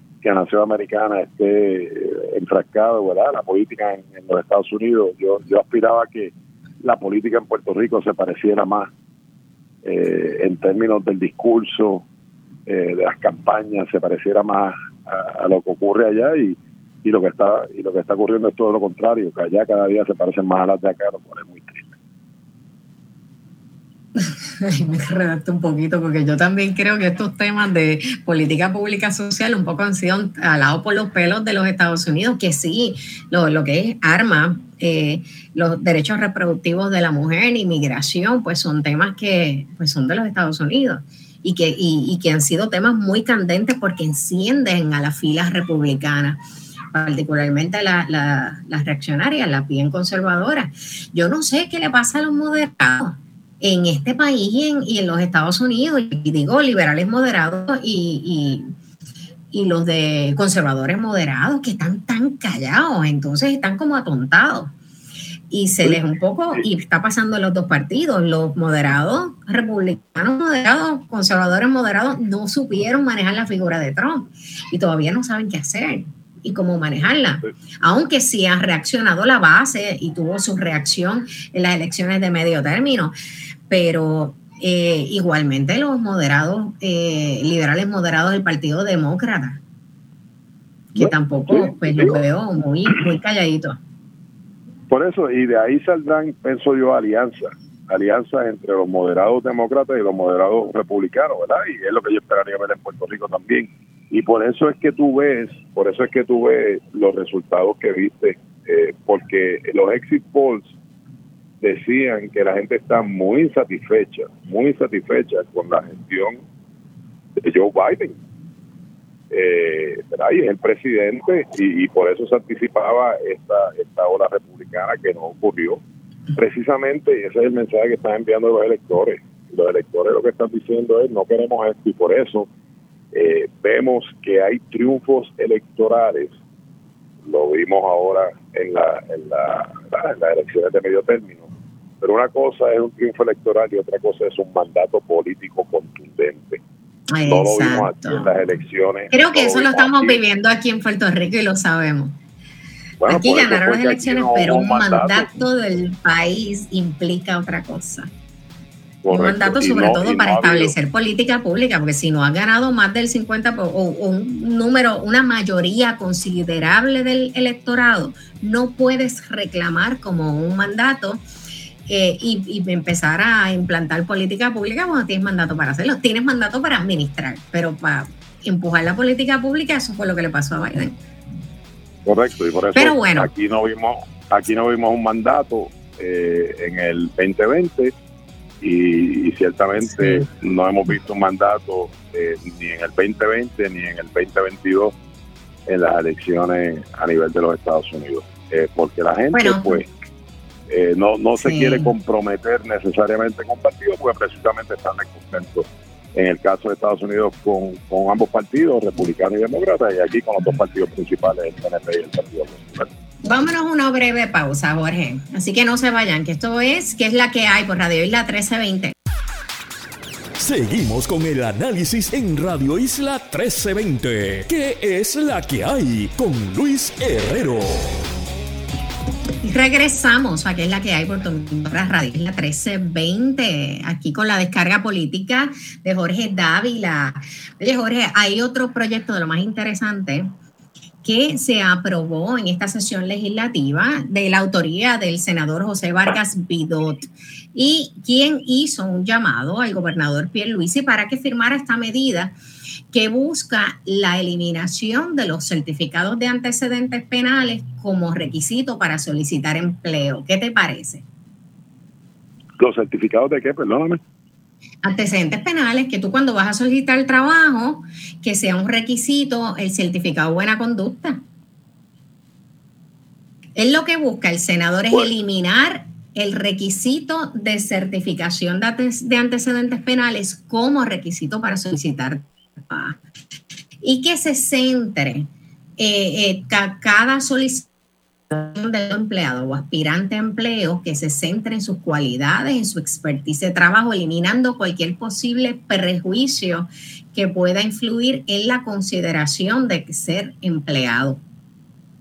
la nación americana esté eh, enfrascado, ¿verdad? La política en, los Estados Unidos. Yo, yo aspiraba que la política en Puerto Rico se pareciera más eh, en términos del discurso, eh, de las campañas, se pareciera más a, lo que ocurre allá y, y lo que está y lo que está ocurriendo es todo lo contrario, que allá cada día se parecen más a las de acá, lo cual es muy triste. me redacto un poquito porque yo también creo que estos temas de política pública social un poco han sido alados por los pelos de los Estados Unidos, que sí, lo, lo que es arma, eh, los derechos reproductivos de la mujer, inmigración, pues son temas que pues son de los Estados Unidos y que, y, que han sido temas muy candentes porque encienden a las filas republicanas particularmente las reaccionarias, las bien conservadoras. Yo no sé qué le pasa a los moderados en este país y en, los Estados Unidos, y digo liberales moderados y, y, los de conservadores moderados que están tan callados, entonces están como atontados. Y se les un poco, y está pasando en los dos partidos, los moderados, republicanos moderados, conservadores moderados, no supieron manejar la figura de Trump y todavía no saben qué hacer y cómo manejarla. Aunque sí ha reaccionado la base y tuvo su reacción en las elecciones de medio término, pero eh, igualmente los moderados, eh, liberales moderados del Partido Demócrata, que tampoco pues lo veo muy, muy calladito. Por eso, y de ahí saldrán, pienso yo, alianzas, alianzas entre los moderados demócratas y los moderados republicanos, ¿verdad? Y es lo que yo esperaría ver en Puerto Rico también. Y por eso es que tú ves, por eso es que tú ves los resultados que viste, eh, porque los exit polls decían que la gente está muy insatisfecha, muy insatisfecha con la gestión de Joe Biden. Eh, y es el presidente y, por eso se anticipaba esta, esta ola republicana que no ocurrió. Precisamente, y ese es el mensaje que están enviando los electores. Los electores lo que están diciendo es no queremos esto y por eso eh, vemos que hay triunfos electorales. Lo vimos ahora en, la, en, la, en las elecciones de medio término pero una cosa es un triunfo electoral y otra cosa es un mandato político contundente. No lo vimos aquí en las elecciones. Creo que eso lo estamos viviendo aquí en Puerto Rico y lo sabemos. aquí ganaron las elecciones, pero un mandato. del país implica otra cosa. Un mandato sobre todo para establecer política pública, porque si no ha ganado más del 50 o, un número, una mayoría considerable del electorado, no puedes reclamar como un mandato eh, y, empezar a implantar política pública cuando tienes mandato para hacerlo. Tienes mandato para administrar, pero para empujar la política pública, eso fue lo que le pasó a Biden. Correcto, y por eso bueno. aquí no vimos, aquí no vimos un mandato eh, en el 2020 y, ciertamente no hemos visto un mandato eh, ni en el 2020 ni en el 2022 en las elecciones a nivel de los Estados Unidos. porque la gente, pues, eh, no, no se quiere comprometer necesariamente con partidos, porque precisamente están descontentos en el caso de Estados Unidos con, con ambos partidos, republicano y demócrata, y aquí con los dos partidos principales, el PNP y el Partido Popular. Vámonos a una breve pausa, Jorge. Así que no se vayan, que esto es, que es la que hay por Radio Isla 1320. Seguimos con el análisis en Radio Isla 1320. ¿Qué es la que hay? Con Luis Herrero. Regresamos, aquí es la que hay por Radio, la 1320, aquí con la descarga política de Jorge Dávila. Oye, Jorge, hay otro proyecto de lo más interesante que se aprobó en esta sesión legislativa de la autoría del senador José Vargas Vidot y quien hizo un llamado al gobernador Pierre Luisi para que firmara esta medida que busca la eliminación de los certificados de antecedentes penales como requisito para solicitar empleo. ¿Qué te parece? ¿Los certificados de qué? Perdóname. Antecedentes penales, que tú cuando vas a solicitar el trabajo, que sea un requisito el certificado de buena conducta. Es lo que busca el senador es eliminar el requisito de certificación de antecedentes penales como requisito para solicitar y que se centre eh, eh, cada solicitud del empleado o aspirante a empleo que se centre en sus cualidades, en su expertise de trabajo, eliminando cualquier posible prejuicio que pueda influir en la consideración de ser empleado.